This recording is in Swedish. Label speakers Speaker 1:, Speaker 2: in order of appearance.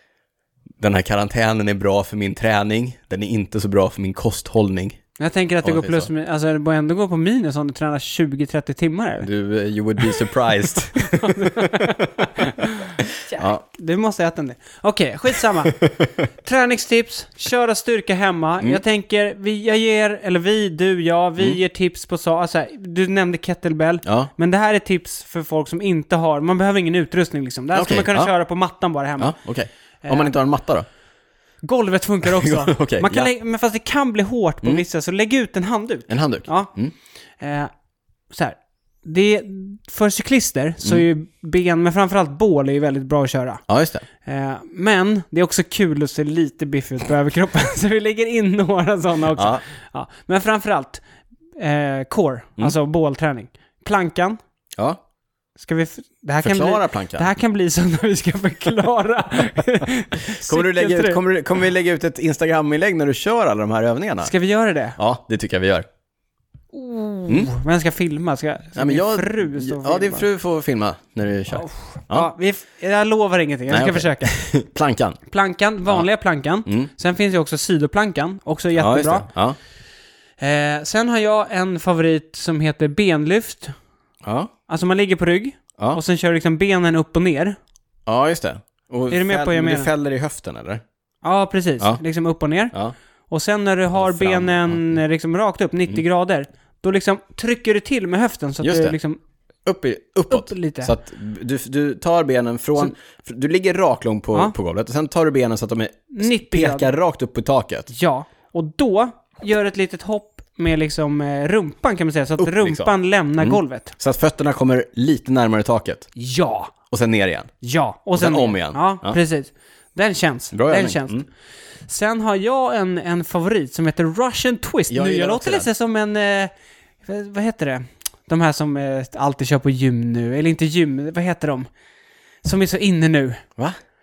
Speaker 1: den här karantänen är bra för min träning, den är inte så bra för min kosthållning.
Speaker 2: Jag tänker att det
Speaker 1: Om man
Speaker 2: går
Speaker 1: säger
Speaker 2: plus,
Speaker 1: så.
Speaker 2: min- alltså det borde ändå gå på minus om du tränar 20-30 timmar. Eller?
Speaker 1: Du, eh, you would be surprised. ja.
Speaker 2: Du måste äta en del. Okej, skitsamma. Träningstips, köra styrka hemma.
Speaker 1: Mm.
Speaker 2: Jag tänker, vi, jag ger, eller vi, du, jag, vi ger tips på så, alltså, du nämnde kettlebell.
Speaker 1: ja,
Speaker 2: Men det här är tips för folk som inte har, man behöver ingen utrustning liksom. Det här ska
Speaker 1: Okej,
Speaker 2: man kunna
Speaker 1: ja.
Speaker 2: köra på mattan bara hemma.
Speaker 1: ja okej. Om man inte har en matta då?
Speaker 2: Golvet funkar också.
Speaker 1: Okej,
Speaker 2: Man kan
Speaker 1: ja.
Speaker 2: lägga, men fast det kan bli hårt på vissa, så lägg ut en handduk.
Speaker 1: En handduk?
Speaker 2: Ja.
Speaker 1: Mm.
Speaker 2: Eh, så här. Det, för cyklister så är
Speaker 1: Mm.
Speaker 2: ju ben, men framförallt bål, är ju väldigt bra att köra.
Speaker 1: Ja, just det.
Speaker 2: Eh, men det är också kul att se lite biffig ut på överkroppen, så vi lägger in några sådana också.
Speaker 1: Ja.
Speaker 2: Ja, men framförallt, eh, core,
Speaker 1: Mm.
Speaker 2: alltså bålträning. Plankan,
Speaker 1: ja.
Speaker 2: ska vi... f- Det här
Speaker 1: Förklara
Speaker 2: kan bli,
Speaker 1: plankan.
Speaker 2: Det här kan bli så när vi ska förklara.
Speaker 1: Kommer, du lägga ut,
Speaker 2: cykelträning.
Speaker 1: kommer, du, kommer vi lägga ut ett Instagram-inlägg när du kör alla de här övningarna?
Speaker 2: Ska vi göra det?
Speaker 1: Ja, det tycker jag vi gör.
Speaker 2: Oh, Vem ska filma? Ska, ska
Speaker 1: Mm. Ja, men
Speaker 2: min
Speaker 1: jag,
Speaker 2: fru stå och
Speaker 1: Ja, din
Speaker 2: filma?
Speaker 1: fru får filma när du kör.
Speaker 2: Ja, vi, f- jag lovar ingenting, jag
Speaker 1: Nej,
Speaker 2: ska
Speaker 1: okej.
Speaker 2: försöka.
Speaker 1: Plankan.
Speaker 2: Plankan, vanliga plankan. Sen finns ju också sidoplankan, också
Speaker 1: Ja, just
Speaker 2: jättebra.
Speaker 1: det. Ja.
Speaker 2: eh, sen har jag en favorit som heter benlyft.
Speaker 1: Ja.
Speaker 2: Alltså man ligger på rygg
Speaker 1: Ja.
Speaker 2: och sen kör liksom benen upp och ner.
Speaker 1: ja, just det. Och
Speaker 2: Är du med
Speaker 1: fäll-
Speaker 2: på vad jag
Speaker 1: men Du
Speaker 2: menar?
Speaker 1: fäller i höften, eller?
Speaker 2: Ja, precis.
Speaker 1: Ja.
Speaker 2: Liksom upp och ner.
Speaker 1: Ja.
Speaker 2: Och sen när du har
Speaker 1: fram. Mm.
Speaker 2: benen eh, liksom rakt upp, 90 grader, då liksom trycker du till med höften så att
Speaker 1: Just
Speaker 2: du
Speaker 1: det.
Speaker 2: liksom...
Speaker 1: Upp i, uppåt.
Speaker 2: Upp lite.
Speaker 1: Så att du, du tar benen från... Du ligger raklång på,
Speaker 2: Ja.
Speaker 1: på golvet och sen tar du benen så att de är,
Speaker 2: 90
Speaker 1: pekar rakt upp i taket.
Speaker 2: Ja, och då gör ett litet hopp med liksom eh, rumpan kan man säga, så att
Speaker 1: Upp,
Speaker 2: rumpan
Speaker 1: liksom.
Speaker 2: lämnar golvet.
Speaker 1: Så att fötterna kommer lite närmare taket
Speaker 2: Ja,
Speaker 1: och sen ner igen.
Speaker 2: ja. Och,
Speaker 1: sen om igen.
Speaker 2: Ja,
Speaker 1: Ja.
Speaker 2: precis. Den känns.
Speaker 1: Bra
Speaker 2: den
Speaker 1: övning.
Speaker 2: känns.
Speaker 1: Mm.
Speaker 2: Sen har jag en, en favorit som heter Russian Twist.
Speaker 1: Jag
Speaker 2: nu,
Speaker 1: gillar
Speaker 2: jag
Speaker 1: också
Speaker 2: låter lite som en... Eh, vad heter det? De här som eh, alltid kör på gym nu, eller inte gym, vad heter de? Som är så inne nu.
Speaker 1: Va?